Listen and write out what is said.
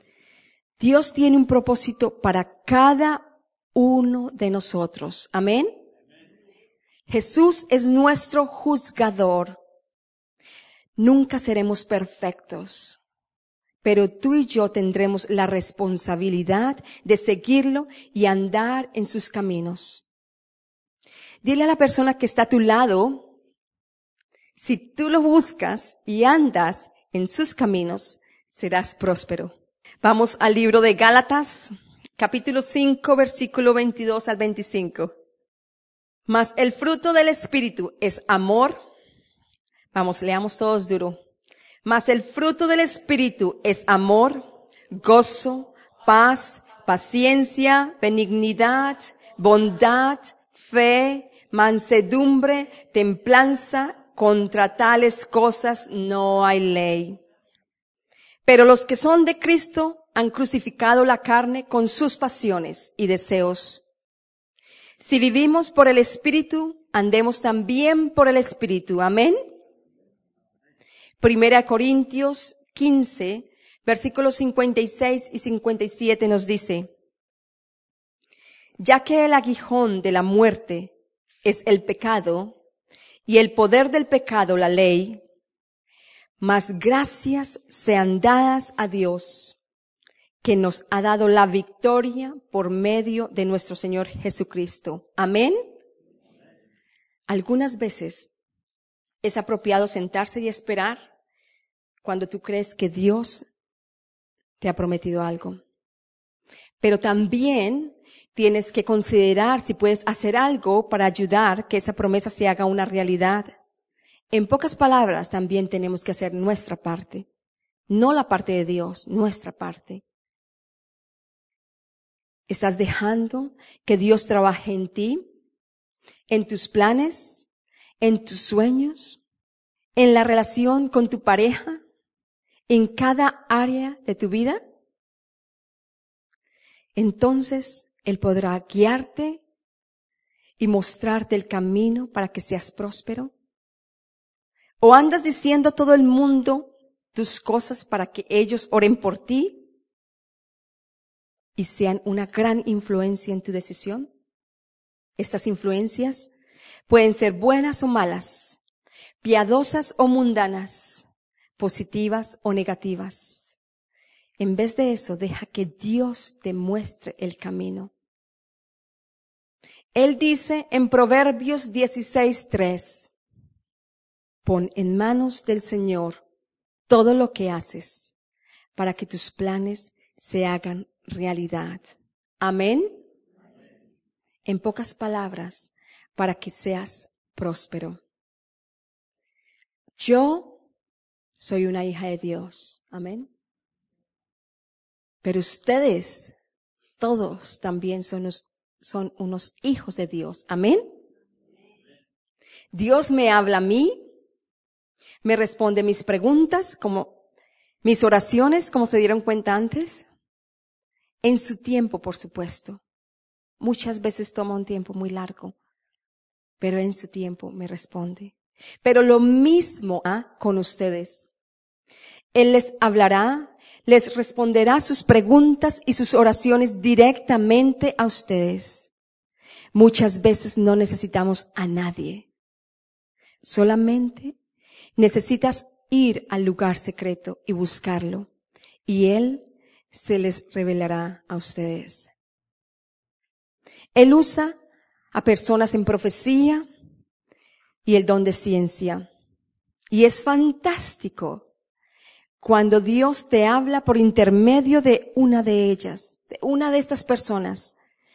Dios tiene un propósito para cada uno de nosotros. Amén. Jesús es nuestro juzgador. Nunca seremos perfectos, pero tú y yo tendremos la responsabilidad de seguirlo y andar en sus caminos. Dile a la persona que está a tu lado, si tú lo buscas y andas en sus caminos, serás próspero. Vamos al libro de Gálatas, capítulo 5, versículo 22 al 25. Mas el fruto del Espíritu es amor, Vamos, leamos todos duro. Mas el fruto del Espíritu es amor, gozo, paz, paciencia, benignidad, bondad, fe, mansedumbre, templanza. Contra tales cosas no hay ley. Pero los que son de Cristo han crucificado la carne con sus pasiones y deseos. Si vivimos por el Espíritu, andemos también por el Espíritu. Amén. Primera Corintios 15, versículos 56 y 57 nos dice, ya que el aguijón de la muerte es el pecado y el poder del pecado la ley, mas gracias sean dadas a Dios que nos ha dado la victoria por medio de nuestro Señor Jesucristo. Amén. Algunas veces es apropiado sentarse y esperar cuando tú crees que Dios te ha prometido algo. Pero también tienes que considerar si puedes hacer algo para ayudar que esa promesa se haga una realidad. En pocas palabras, también tenemos que hacer nuestra parte. No la parte de Dios, nuestra parte. ¿Estás dejando que Dios trabaje en ti? ¿En tus planes? ¿En tus sueños? ¿En la relación con tu pareja? ¿En cada área de tu vida? Entonces Él podrá guiarte y mostrarte el camino para que seas próspero. ¿O andas diciendo a todo el mundo tus cosas para que ellos oren por ti? y sean una gran influencia en tu decisión. Estas influencias pueden ser buenas o malas, piadosas o mundanas, positivas o negativas. En vez de eso, deja que Dios te muestre el camino. Él dice en Proverbios 16:3, pon en manos del Señor todo lo que haces para que tus planes se hagan realidad. Amén. En pocas palabras, para que seas próspero. Yo soy una hija de Dios. Amén. Pero ustedes, todos también son, unos hijos de Dios. Amén. Dios me habla a mí, me responde mis preguntas, como mis oraciones, como se dieron cuenta antes. En su tiempo, por supuesto. Muchas veces toma un tiempo muy largo, pero en su tiempo me responde. Pero lo mismo ¿ah? con ustedes. Él les hablará, les responderá sus preguntas y sus oraciones directamente a ustedes. Muchas veces no necesitamos a nadie. Solamente necesitas ir al lugar secreto y buscarlo. Y Él se les revelará a ustedes. Él usa a personas en profecía y el don de ciencia. Y es fantástico cuando Dios te habla por intermedio de una de ellas, de una de estas personas